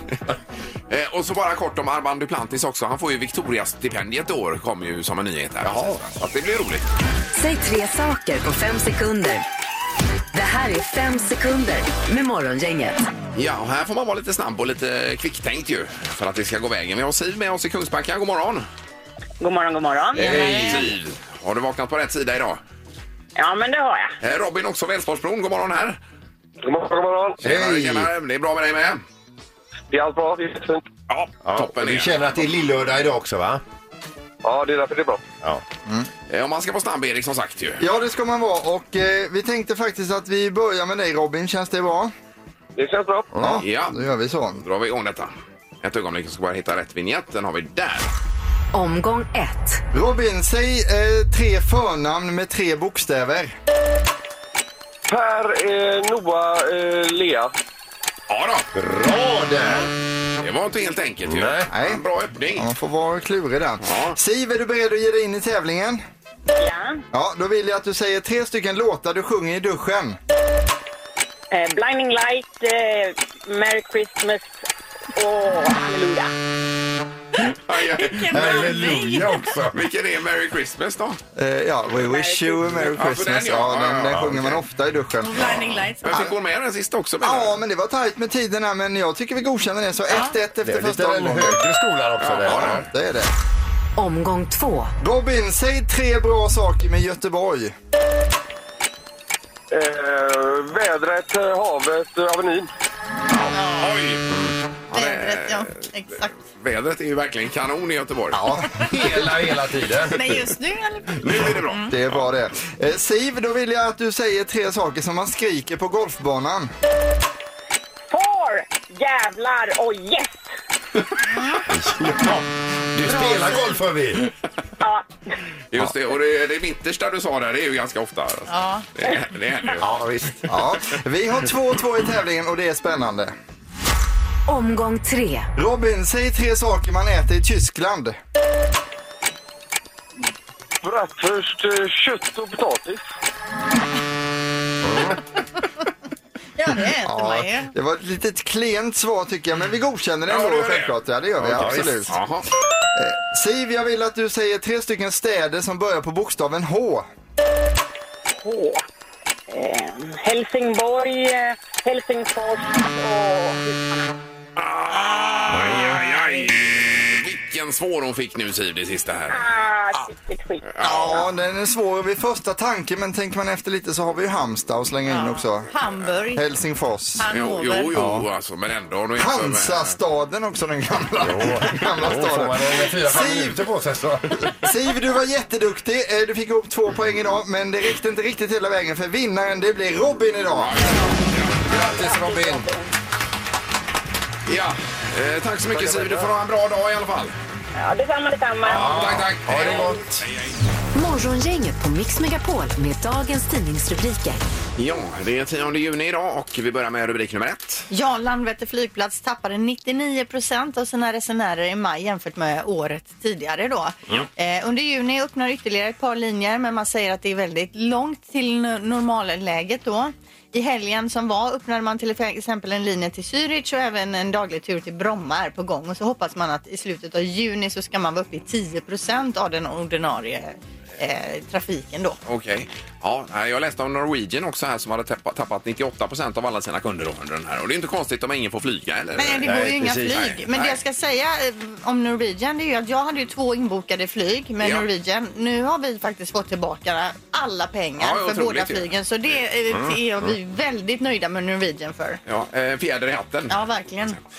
Eh, Och så bara kort om Armand Duplantis också. Han får ju Victoria-stipendiet i år, kom ju som en nyhet här. Jaha. Så att det blir roligt. Säg tre saker på fem sekunder. Det här är fem sekunder med Morgongänget. Ja, och här får man vara lite snabb och lite kvicktänkt ju för att det ska gå vägen. Vi har Siv med oss i Kungsbacka. God morgon! God morgon, god morgon. Hej Siv! Har du vaknat på rätt sida idag? Ja, men det har jag. Eh, Robin också, Välsportsbron. God morgon här! God morgon, god morgon. Tjenare, tjenare. Det är bra med dig med? Det är allt bra, det är fint. Ja, toppen Vi är känner att det är lillördag idag också va? Ja, det är därför det är bra. det. Eh, Om man ska vara snabb, Erik, som sagt ju. Ja, det ska man vara. Och eh, vi tänkte faktiskt att vi börjar med dig Robin. Känns det bra? Det känns bra. Ja. Ja. Då gör vi så. Då drar vi igång detta. Ett ögonblick, jag ska bara hitta rätt vignett. Den har vi där. Omgång ett. Robin, säg eh, tre förnamn med tre bokstäver. Per, eh, Noah, eh, Lea. Ja då, Bra där! det var inte helt enkelt ju. Nej. Nej. En Bra öppning. Ja, Man får vara klurig där. Ja. Siv, är du beredd att ge dig in i tävlingen? Ja. Ja, då vill jag att du säger tre stycken låtar du sjunger i duschen. Eh, Blinding Light, eh, Merry Christmas och Halleluja. Aj, aj. Halleluja också! Vilken är Merry Christmas då? Eh, ja, We wish you a merry Ja, för den, Christmas. ja. Ja, Ja, ja, den, den ja, sjunger man okej. ofta i duschen. Blinding lights. Men fick hon med den sist också? menar Ja, du? men det var tajt med tiden här, men jag tycker vi godkänner det. Så 1-1 Det efter är lite första den omgången. högre skolan också. där. Ja, det är det. Omgång två. Robin, säg tre bra saker med Göteborg. Eh, vädret, eh, havet, eh, Avenyn. Oj! Vädret, eh, ja. Exakt. Vädret är ju verkligen kanon i Göteborg. Ja, Hela, hela tiden. Men just nu eller? Nu är det bra. Mm. det är bra det. Eh, Siv, då vill jag att du säger tre saker som man skriker på golfbanan. Får, jävlar och yes! Du spelar golf hör vi. Ja, Just det, och det, det mittersta du sa där, det är ju ganska ofta. Ja. Det, det händer ju. Ja, visst. Ja, vi har 2-2 i tävlingen och det är spännande. Omgång tre. Robin, säg tre saker man äter i Tyskland. Bratwurst, eh, kött och potatis. Ja, det äter man ju. det var ett litet klent svar tycker jag, men vi godkänner det Ja, ändå det gör det. självklart. Ja, det gör vi Ja, absolut. visst. Jaha. Siv, jag vill att du säger tre stycken städer som börjar på bokstaven H. H. Eh, Helsingborg, eh, Helsingfors och... Aj, aj, aj. Vilken svår hon fick nu Siv, det sista här. Ah, riktigt skit. Ja, den är svår vid första tanken, men tänker man efter lite så har vi ju Halmstad att slänga in också. Hamburg. Helsingfors. Jo, Hannover. jo, jo alltså, men ändå. om du jämför med- Hansastaden också, den gamla, den gamla Då får man staden. en fyra, fem Siv! minuter på sig. Så. Siv, du var jätteduktig. Eh, Du fick ihop två poäng idag, men det räckte inte riktigt hela vägen för vinnaren, det blir Robin idag. Grattis Robin! Ja, eh, tack så mycket Siv. Du får ha en bra dag i alla fall. Ja, detsamma, detsamma. Tack, tack. Ha det gott! Morgongänget på Mix Megapol med dagens tidningsrubriker. Ja, det är 10 juni idag och vi börjar med rubrik nummer ett. Ja, Landvetter flygplats tappade 99 procent av sina resenärer i maj jämfört med året tidigare då. Eh, under juni öppnar ytterligare ett par linjer men man säger att det är väldigt långt till no- normalläget då. I helgen som var öppnade man till exempel en linje till Zürich och även en daglig tur till Bromma är på gång och så hoppas man att i slutet av juni så ska man vara uppe i 10 procent av den ordinarie eh, trafiken då. Okej. Ja, nej, jag läste om Norwegian också här som hade tappat, tappat 98 av alla sina kunder då under den här. Och det är inte konstigt om ingen får flyga eller? Nej, det Nej, går ju inga precis. flyg. Nej, men nej. det jag ska säga eh, om Norwegian det är ju att jag hade ju två inbokade flyg med Ja. Norwegian. Nu har vi faktiskt fått tillbaka alla pengar Ja, för otroligt båda ju. Mm. flygen. Så det eh, är vi väldigt nöjda med Norwegian för. Ja, eh, fjäder i hatten. Ja, verkligen.